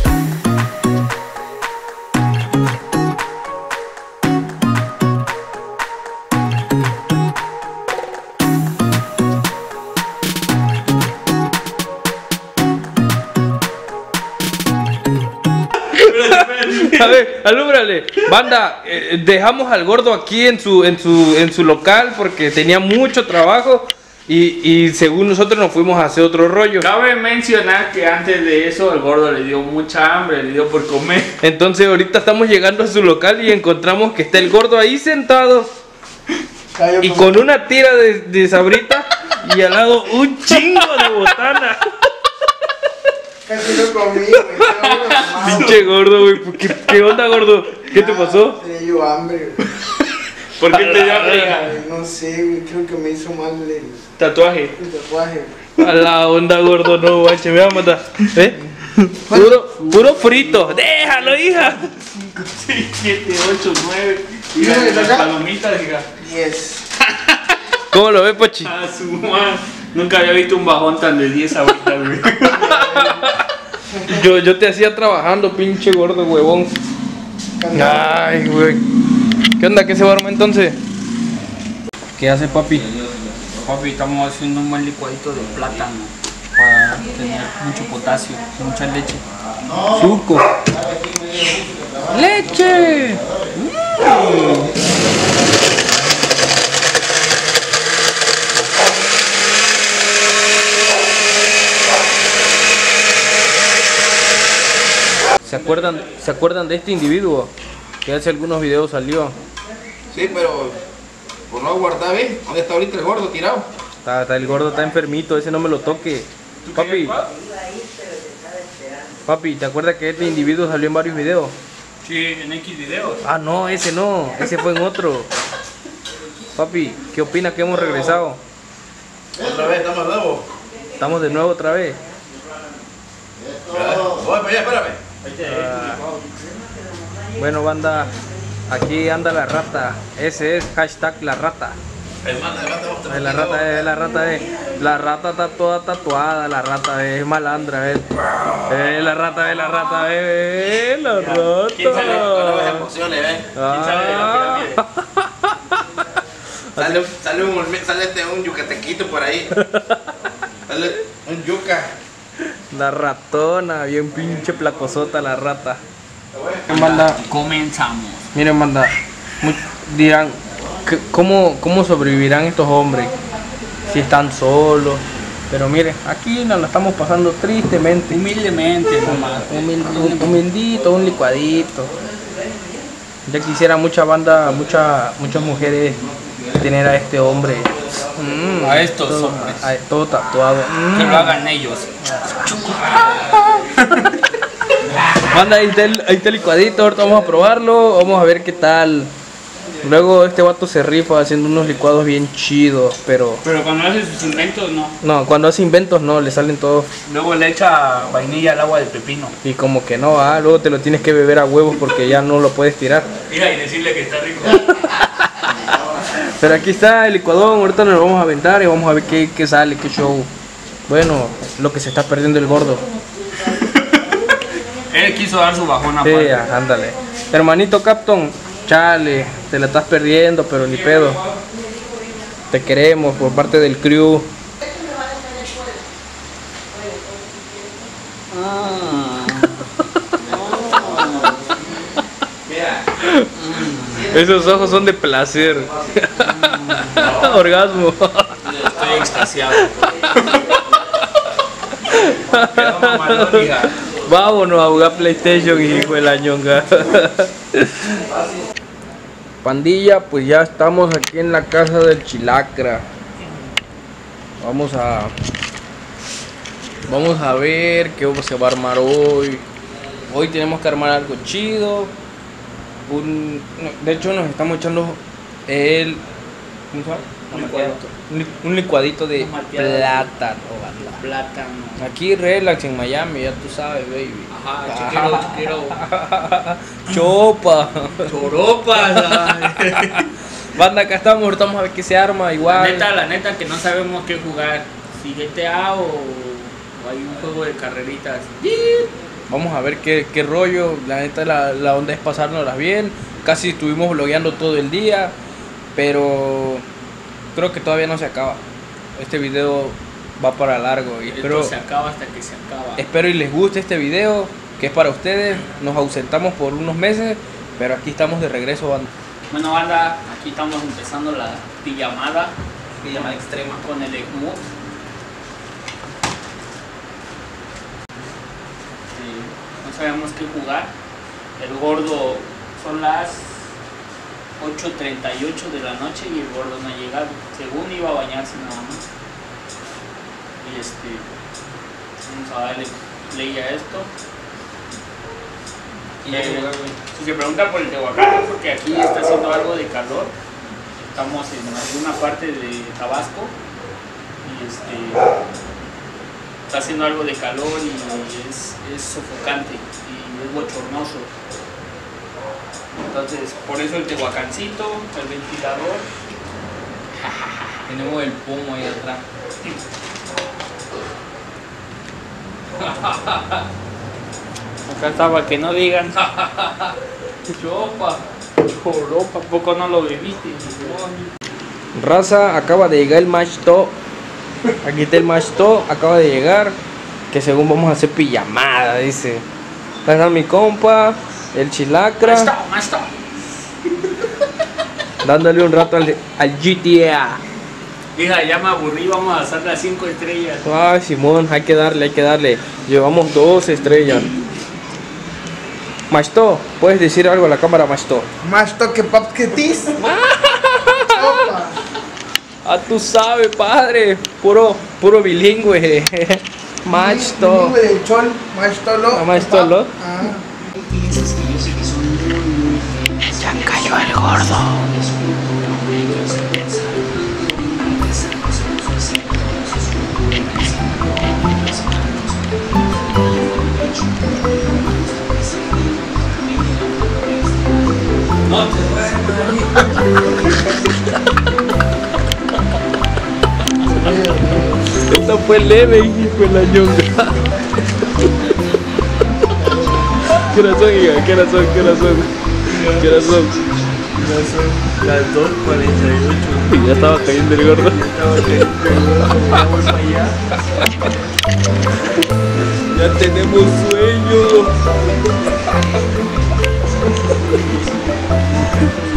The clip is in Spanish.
Ver, alúmbrale. Banda, eh, dejamos al gordo aquí en su, en su, en su local porque tenía mucho trabajo y, y según nosotros nos fuimos a hacer otro rollo. Cabe mencionar que antes de eso el gordo le dio mucha hambre, le dio por comer. Entonces ahorita estamos llegando a su local y encontramos que está el gordo ahí sentado y con una tira de, de sabrita y al lado un chingo de botana. Casi lo comí, güey. Pinche gordo, güey. ¿Qué, qué onda, gordo? ¿Qué te pasó? Tenía yo hambre, güey. ¿Por qué te dio hambre? No sé, güey. Creo que me hizo mal el, Tatuaje. el tatuaje, güey. A la onda, gordo, no, guache, me va a matar. ¿Eh? Puro, puro frito. Déjalo, hija. 6, 7, 8, 9. ¿Y Diga, uno que las palomitas, diga. Diez. ¿Cómo lo ves, Pochi? A su madre. Nunca había visto un bajón tan de 10 ahorita, güey. Yo, yo te hacía trabajando, pinche gordo, huevón. Ay, güey. ¿Qué onda? ¿Qué se va a armar entonces? ¿Qué hace, papi? Papi, estamos haciendo un buen licuadito de plátano para tener mucho potasio, mucha leche. Suco. ¡Leche! ¿Se acuerdan, ¿Se acuerdan de este individuo? Que hace algunos videos salió. Sí, pero por no guardar, ¿ves? ¿Dónde está ahorita el gordo tirado? Está, está el gordo, está enfermito, ese no me lo toque. Papi. Papi, ¿te acuerdas que este individuo salió en varios videos? Sí, en X videos. Ah, no, ese no, ese fue en otro. Papi, ¿qué opinas que hemos regresado? Otra vez, estamos nuevos. Estamos de nuevo otra vez. Voy para allá, espérame. Bueno, banda, aquí anda la rata. Ese es hashtag la rata. Eh, La rata es, la rata es, la rata está toda tatuada, la rata es malandra, es, eh, la rata es, la rata es, la ¿Quién sale con las rata. emociones, ves? Ah. Sale, sale, un, sale este, un yucatequito por ahí. Sale un yuca. La ratona, bien pinche placosota la rata. Manda, Comenzamos. miren, manda, mu- dirán, ¿qué- ¿cómo, ¿cómo sobrevivirán estos hombres si están solos? Pero miren, aquí nos la estamos pasando tristemente. Humildemente nomás. Humil- un humildito, un licuadito. Ya quisiera mucha banda, mucha, muchas mujeres tener a este hombre. Mm, A estos todo, hombres. a- todo tatuado. Mm. Que lo hagan ellos. Banda, ahí está, el, ahí está el licuadito, ahorita vamos a probarlo, vamos a ver qué tal. Luego este vato se rifa haciendo unos licuados bien chidos, pero Pero cuando hace sus inventos, no. no, cuando hace inventos no, le salen todos Luego le echa vainilla al agua de pepino. y como que no, ah, luego te lo tienes que beber a huevos porque ya no lo puedes tirar. Mira y decirle que está rico. Pero aquí está el licuadón, ahorita nos lo vamos a aventar y vamos a ver qué, qué sale, qué show. Bueno, lo que se está perdiendo el gordo. Él quiso dar su bajón Sí, aparte. ah, ándale. Hermanito Capton, chale, te la estás perdiendo, pero ni pedo. Te queremos por parte del crew. Esos ojos son de placer. Orgasmo. Estoy extasiado. Quedó mamalón, hija. Vámonos a jugar PlayStation, hijo de la ñonga. Pandilla, pues ya estamos aquí en la casa del Chilacra. Vamos a. Vamos a ver qué se va a armar hoy. Hoy tenemos que armar algo chido. Un, de hecho, nos estamos echando el. ¿Cómo se? Un licuadito. Un li- Un licuadito de plátano, banda. Plátano. Aquí relax en Miami, ya tú sabes, baby. Ajá, chiquero, chiquero. Chopa. Choropas. Banda, acá estamos, ahorita vamos a ver qué se arma La igual. neta, la neta que no sabemos qué jugar. Si GTA o, o hay un juego de carreritas. Vamos a ver qué, qué rollo. La neta, la, la onda es pasárnoslas bien. Casi estuvimos blogueando todo el día. Pero creo que todavía no se acaba. Este video va para largo. Y espero, Esto se acaba hasta que se acaba. espero y les guste este video. que es para ustedes. Nos ausentamos por unos meses, pero aquí estamos de regreso, banda. Bueno, banda, aquí estamos empezando la pijamada Pijamada extrema. con el ECMUT. Eh, no sabíamos qué jugar. El gordo son las 8.38 de la noche y el gordo no ha llegado. Según iba a bañarse nada más. Y este. Vamos a darle play a esto. Y. Si se pregunta por el Tehuacán, porque aquí está haciendo algo de calor. Estamos en alguna parte de Tabasco y este está haciendo algo de calor y es, es sofocante y es bochornoso. Entonces, por eso el tehuacancito, el ventilador. Tenemos el pomo ahí atrás. Acá estaba que no digan, Chopa. Europa, poco no lo bebiste? Raza, acaba de llegar el match to. Aquí está el match to, acaba de llegar. Que según vamos a hacer pijamada, dice. Está mi compa, el chilacra, Maestro, maestro. dándole un rato al, al GTA. Hija, ya me aburrí, vamos a hacer las 5 estrellas. Ay, Simón, hay que darle, hay que darle. Llevamos dos estrellas. Masto, ¿puedes decir algo a la cámara, Masto? Más toque pap que tis. Ah, tú sabes, padre. Puro, puro bilingüe. Masto. Bilingüe del chol, maestolo. Ah, maestolo. Ah. Esta fue leve, hijo de la ñonga. ¿Qué razón, hija? ¿Qué razón? ¿Qué razón? ¿Qué razón? Las 2.48. Y ya estaba cayendo el gordo. Ya tenemos sueño.